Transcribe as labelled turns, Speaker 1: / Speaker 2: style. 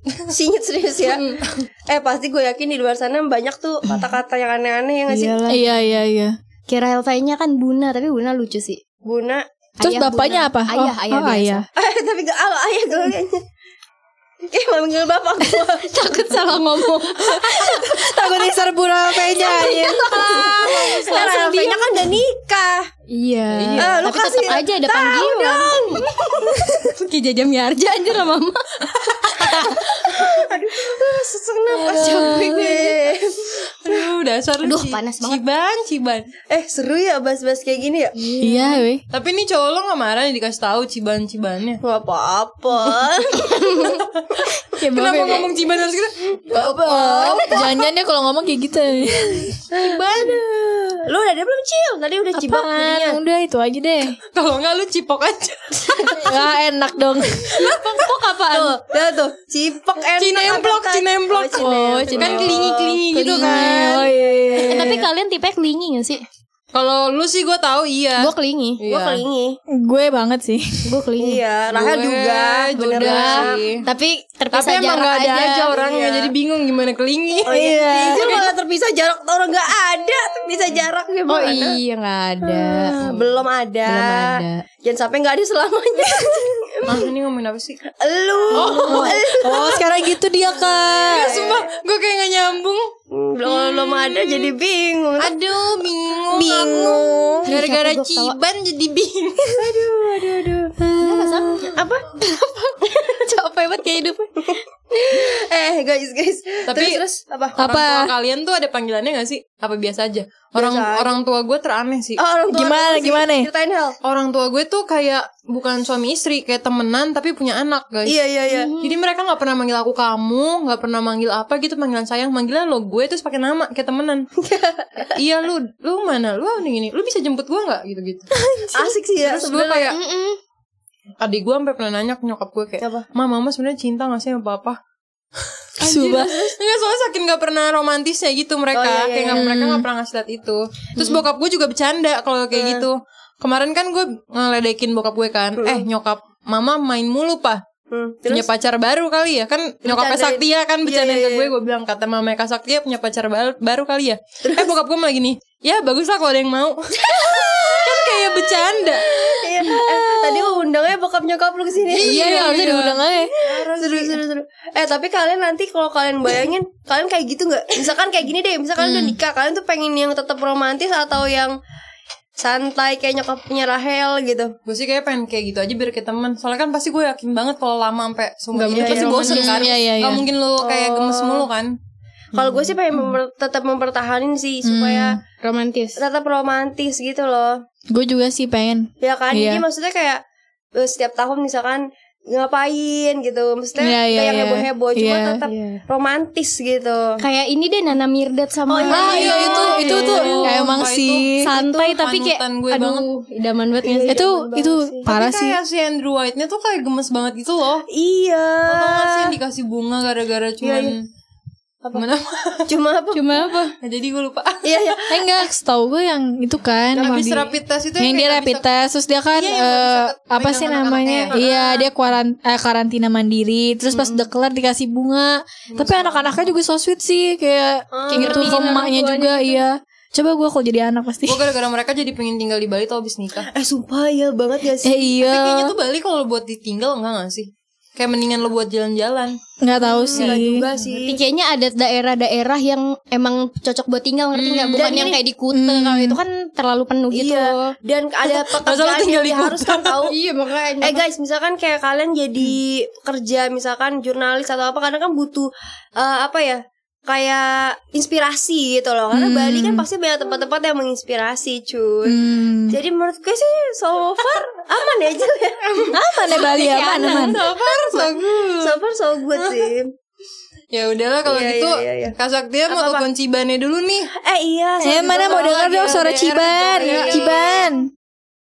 Speaker 1: Sinyet serius ya. eh pasti gue yakin di luar sana banyak tuh kata-kata yang aneh-aneh ya yang ngasih
Speaker 2: Iya, iya, iya
Speaker 3: Kira Helvainya kan Buna, tapi Buna lucu sih.
Speaker 1: Buna.
Speaker 2: Terus
Speaker 3: Ayah
Speaker 2: bapaknya
Speaker 3: Buna.
Speaker 2: apa?
Speaker 3: Ayah,
Speaker 2: Oh,
Speaker 3: ayah
Speaker 2: oh,
Speaker 3: biasa.
Speaker 2: ayah.
Speaker 1: Eh tapi gak ala ayah gue kayaknya. Kayak manggil bapak gue.
Speaker 3: Takut salah ngomong.
Speaker 2: Takut diserbu
Speaker 3: Iya,
Speaker 2: rapenya anjir
Speaker 1: Sekarang Elvanya kan udah nikah.
Speaker 3: Iya.
Speaker 1: Eh, lu
Speaker 3: tapi tetap
Speaker 1: kasih
Speaker 3: aja ada
Speaker 1: tahu
Speaker 3: panggilan. Kayak jajam yarja anjir sama mama.
Speaker 1: Ah, Sesak nafas capek gue.
Speaker 4: Aduh dasar lu
Speaker 3: Aduh,
Speaker 4: Ci-
Speaker 3: panas banget.
Speaker 4: Ciban, ciban.
Speaker 1: Eh seru ya bahas-bahas kayak gini ya.
Speaker 3: Hmm.
Speaker 2: Iya, weh
Speaker 4: Tapi nih cowok lo gak marah nih dikasih tahu ciban-cibannya.
Speaker 1: Gak apa-apa.
Speaker 2: Kayak
Speaker 4: Kenapa
Speaker 2: bapak-
Speaker 4: ngomong ciban harus gitu?
Speaker 2: Oh, Jangan-jangan dia kalau ngomong kayak gitu
Speaker 1: Lu udah ada belum cil? Tadi udah cibak jadinya.
Speaker 2: Apaan? Udah itu aja deh
Speaker 4: Kalau enggak lu cipok aja.
Speaker 2: Wah enak dong
Speaker 3: Pok apaan?
Speaker 1: Tuh, dah tuh, cipok enak.
Speaker 4: Cinemplok,
Speaker 1: apa kan?
Speaker 4: cinemplok.
Speaker 1: Oh, cinemplok.
Speaker 4: Kan kelingi-kelingi gitu kan.
Speaker 2: Oh iya
Speaker 3: Eh, tapi kalian tipe kelingi gak sih?
Speaker 4: Kalau lu sih gue tahu iya.
Speaker 3: Gue kelingi.
Speaker 1: Gue kelingi.
Speaker 2: Gue banget sih
Speaker 3: Gue kelingi.
Speaker 1: Iya, Rahel
Speaker 4: Gue
Speaker 1: juga. Bener
Speaker 4: juga
Speaker 1: lah.
Speaker 4: sih.
Speaker 3: Tapi terpisah
Speaker 4: Tapi emang
Speaker 3: jarak
Speaker 4: gak ada aja orangnya
Speaker 1: Iya.
Speaker 4: jadi bingung gimana kelingi.
Speaker 1: Oh iya, Cil malah terpisah jarak tuh orang gak ada terpisah jarak gimana?
Speaker 3: Oh iya gak ada.
Speaker 1: Ah, belum ada.
Speaker 3: Belum ada.
Speaker 1: Jangan sampai gak ada selamanya.
Speaker 4: Mah Ah, ini ngomongin apa sih?
Speaker 1: Lu, lu.
Speaker 2: Oh sekarang gitu dia kak
Speaker 4: Sumpah gue kayak gak nyambung.
Speaker 1: belum belum ada jadi bingung.
Speaker 4: Aduh bingung.
Speaker 1: bingung.
Speaker 4: Gara-gara
Speaker 3: Capek gua ketawa.
Speaker 4: ciban jadi bingung.
Speaker 1: Apa?
Speaker 3: Capek banget kayak hidupnya.
Speaker 1: Eh guys guys.
Speaker 4: Tapi-
Speaker 1: terus, terus apa?
Speaker 2: Apa?
Speaker 4: Orang tua kalian tuh ada panggilannya gak sih? Apa biasa aja? Orang
Speaker 1: Biasa aja.
Speaker 4: orang tua gue teraneh sih.
Speaker 1: Oh, orang tua
Speaker 2: Gimana,
Speaker 1: apa sih?
Speaker 2: gimana?
Speaker 1: Ceritain hal.
Speaker 4: Orang tua gue tuh kayak bukan suami istri, kayak temenan tapi punya anak guys.
Speaker 1: Iya iya iya.
Speaker 4: Jadi mereka nggak pernah manggil aku kamu, nggak pernah manggil apa gitu panggilan sayang, manggilnya lo gue terus pakai nama kayak temenan. iya lu, lu mana? Lu ini gini, lu bisa jemput gue nggak gitu-gitu.
Speaker 1: Asik sih ya.
Speaker 4: Terus gue
Speaker 1: sebenernya.
Speaker 4: kayak adik gue sampai pernah nanya ke nyokap gue kayak,
Speaker 1: Apa?
Speaker 4: "Ma, mama sebenarnya cinta gak sih sama papa?"
Speaker 2: Sumpah
Speaker 4: Enggak soalnya saking gak pernah romantisnya gitu mereka
Speaker 1: Oh, iya, iya,
Speaker 4: Kayak nggak- mereka gak pernah ngasih liat itu Terus bokap gue juga bercanda kalau kayak gitu Kemarin kan gue ngeledekin bokap gue kan Eh nyokap mama main mulu pa
Speaker 1: Hmm,
Speaker 4: Punya pacar baru kali ya Kan nyokapnya
Speaker 1: Bercandain.
Speaker 4: Saktia kan bercanda
Speaker 1: Iya, iya,
Speaker 4: ke gue Gue bilang kata mama Kak Saktia punya pacar baru, baru kali ya Eh bokap gue malah gini Ya bagus lah kalau ada yang mau Kan kayak kayak bercanda.
Speaker 1: Iya. Eh, tadi mau undangnya bokap nyokap lu kesini.
Speaker 2: Iya, ya harusnya diundang aja.
Speaker 1: seru seru seru. Eh tapi kalian nanti kalau kalian bayangin kalian kayak gitu nggak? Misalkan kayak gini deh, misalkan
Speaker 2: Hmm.
Speaker 1: udah nikah kalian tuh pengen yang tetap romantis atau yang santai kayak nyokapnya Rahel gitu.
Speaker 4: Gue sih kayak pengen kayak gitu aja biar kayak temen. Soalnya kan pasti gue yakin banget kalau lama sampai seumur
Speaker 1: Nggak
Speaker 4: hidup
Speaker 1: mungkin
Speaker 4: pasti
Speaker 1: ya,
Speaker 4: bosen kan.
Speaker 2: Iya, iya,
Speaker 4: Nggak
Speaker 2: iya.
Speaker 4: mungkin lo kayak
Speaker 1: Oh.
Speaker 4: gemes mulu kan.
Speaker 1: Kalau gue sih
Speaker 2: Hmm.
Speaker 1: pengen memper- tetap mempertahanin sih supaya
Speaker 3: romantis
Speaker 1: tetap romantis gitu loh.
Speaker 2: Gue juga sih pengen.
Speaker 1: Ya kan? Jadi
Speaker 2: Iya.
Speaker 1: maksudnya kayak eh, setiap tahun misalkan ngapain gitu. Maksudnya
Speaker 2: Iya, iya,
Speaker 1: kayak yang
Speaker 2: iya.
Speaker 1: heboh-heboh cuma
Speaker 2: Iya.
Speaker 1: tetap romantis gitu.
Speaker 3: kayak ini deh Nana Mirdad sama
Speaker 2: Ah, iya, gitu. itu itu tuh kayak emang
Speaker 4: Sumpah
Speaker 2: sih.
Speaker 3: santai
Speaker 4: Itu
Speaker 3: tapi kayak
Speaker 4: panutan gue
Speaker 3: aduh
Speaker 4: banget.
Speaker 3: idaman banget nggak sih?
Speaker 2: Itu itu parah
Speaker 4: Tapi
Speaker 2: sih.
Speaker 4: kayak si Andrew White-nya tuh kayak gemes banget gitu loh.
Speaker 1: Iya.
Speaker 4: Tau gak sih yang dikasih bunga gara-gara cuman Gimana?
Speaker 2: Oh.
Speaker 1: Cuma apa?
Speaker 3: cuma apa
Speaker 4: Nah, jadi gue lupa.
Speaker 1: Iya, iya.
Speaker 2: Eh enggak, setahu gue yang itu kan
Speaker 4: Habis
Speaker 2: yang di-
Speaker 4: rapid test itu
Speaker 2: yang dia
Speaker 4: kayak
Speaker 2: rapid
Speaker 4: bisa-
Speaker 2: test terus dia kan
Speaker 4: Iya, yang nggak
Speaker 2: eh,
Speaker 4: bisa ke-
Speaker 2: apa sih
Speaker 4: pegang anak-anaknya
Speaker 2: namanya? Iya, dia kuaran- eh, karantina mandiri. Terus
Speaker 4: Hmm.
Speaker 2: pas udah kelar dikasih bunga. Tapi anak-anaknya juga so sweet sih kayak
Speaker 4: Ah,
Speaker 2: kayak gitu ke emaknya juga,
Speaker 4: gitu.
Speaker 2: iya. Coba gue kalau jadi anak pasti.
Speaker 4: Gue gara-gara mereka jadi pengen tinggal di Bali tuh abis nikah.
Speaker 1: Eh sumpah ya banget gak sih?
Speaker 2: Eh
Speaker 4: Tapi kayaknya
Speaker 2: iya,
Speaker 4: tuh Bali kalau buat ditinggal enggak gak sih? Kayak mendingan lo buat jalan-jalan.
Speaker 2: nggak tahu
Speaker 4: Hmm,
Speaker 2: sih.
Speaker 1: Iya. juga
Speaker 3: Tapi
Speaker 1: sih.
Speaker 3: kayaknya ada daerah-daerah yang emang cocok buat tinggal ngerti nggak bukan yang kayak di Kute kalau itu kan terlalu penuh gitu
Speaker 1: Iya.
Speaker 3: loh.
Speaker 1: Dan ada
Speaker 4: Masa
Speaker 1: pekerjaan
Speaker 4: lu
Speaker 1: yang
Speaker 4: tinggal di kota?
Speaker 1: diharuskan tahu.
Speaker 3: iya makanya
Speaker 1: Eh guys, misalkan kayak kalian jadi kerja misalkan jurnalis atau apa kadang kan butuh eh, apa ya? Kayak inspirasi gitu loh. Karena Bali kan pasti banyak tempat-tempat yang menginspirasi, cuy.
Speaker 2: Hmm.
Speaker 1: Jadi menurut gue sih so far aman ya Jel ya.
Speaker 2: Mana Bali aman, aman.
Speaker 1: So far so good sih.
Speaker 4: Ya udahlah kalau
Speaker 1: Iya,
Speaker 4: gitu,
Speaker 1: iya, iya, iya.
Speaker 4: Kak Saktia mau telepon Cibane dulu nih.
Speaker 1: Eh iya.
Speaker 2: Eh
Speaker 1: sorry,
Speaker 2: mana
Speaker 1: sorry.
Speaker 2: mau denger dong suara
Speaker 4: LDR,
Speaker 2: Ciban,
Speaker 4: iya.
Speaker 2: Ciban.